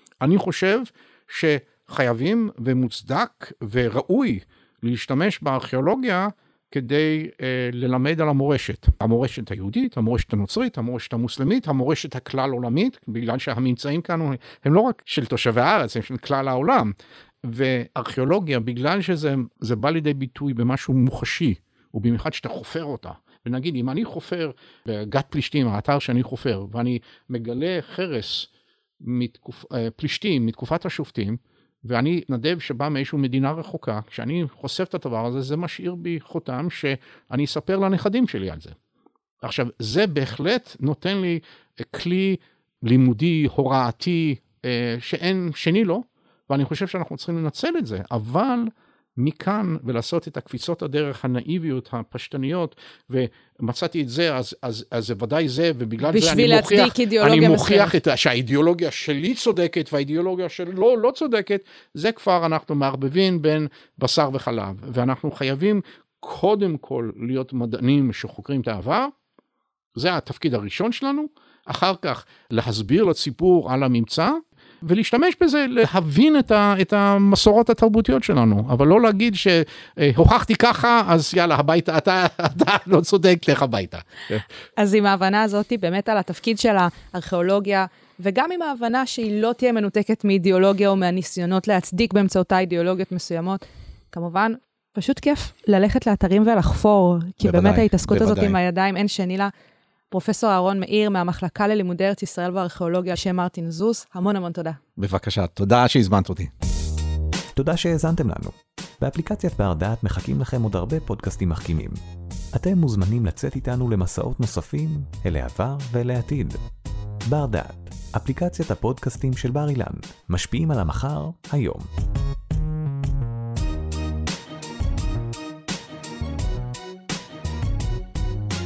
אני חושב ש... חייבים ומוצדק וראוי להשתמש בארכיאולוגיה כדי אה, ללמד על המורשת. המורשת היהודית, המורשת הנוצרית, המורשת המוסלמית, המורשת הכלל עולמית, בגלל שהממצאים כאן הם לא רק של תושבי הארץ, הם של כלל העולם. וארכיאולוגיה, בגלל שזה בא לידי ביטוי במשהו מוחשי, ובמיוחד שאתה חופר אותה. ונגיד, אם אני חופר בגת פלישתים, האתר שאני חופר, ואני מגלה חרס מתקופ... אה, פלישתים מתקופת השופטים, ואני מתנדב שבא מאיזושהי מדינה רחוקה, כשאני חושף את הדבר הזה, זה משאיר בי חותם שאני אספר לנכדים שלי על זה. עכשיו, זה בהחלט נותן לי כלי לימודי, הוראתי, אה, שאין שני לו, ואני חושב שאנחנו צריכים לנצל את זה, אבל מכאן ולעשות את הקפיצות הדרך הנאיביות הפשטניות ומצאתי את זה אז, אז, אז זה ודאי זה ובגלל זה אני מוכיח, אני מוכיח את, שהאידיאולוגיה שלי צודקת והאידיאולוגיה שלו לא צודקת זה כבר אנחנו מערבבים בין בשר וחלב. ואנחנו חייבים קודם כל להיות מדענים שחוקרים את העבר זה התפקיד הראשון שלנו אחר כך להסביר לציבור על הממצא ולהשתמש בזה להבין את, ה, את המסורות התרבותיות שלנו, אבל לא להגיד שהוכחתי ככה, אז יאללה, הביתה, אתה, אתה לא צודק, לך הביתה. אז עם ההבנה הזאת, באמת על התפקיד של הארכיאולוגיה, וגם עם ההבנה שהיא לא תהיה מנותקת מאידיאולוגיה או מהניסיונות להצדיק באמצעותה אידיאולוגיות מסוימות, כמובן, פשוט כיף ללכת לאתרים ולחפור, כי בוודאי, באמת ההתעסקות בוודאי. הזאת עם הידיים, אין שני לה. פרופסור אהרון מאיר מהמחלקה ללימודי ארץ ישראל וארכיאולוגיה שם מרטין זוס, המון המון תודה. בבקשה, תודה שהזמנת אותי. תודה שהאזנתם לנו. באפליקציית בר דעת מחכים לכם עוד הרבה פודקאסטים מחכימים. אתם מוזמנים לצאת איתנו למסעות נוספים אל העבר ואל העתיד. בר דעת, אפליקציית הפודקאסטים של בר אילן, משפיעים על המחר, היום.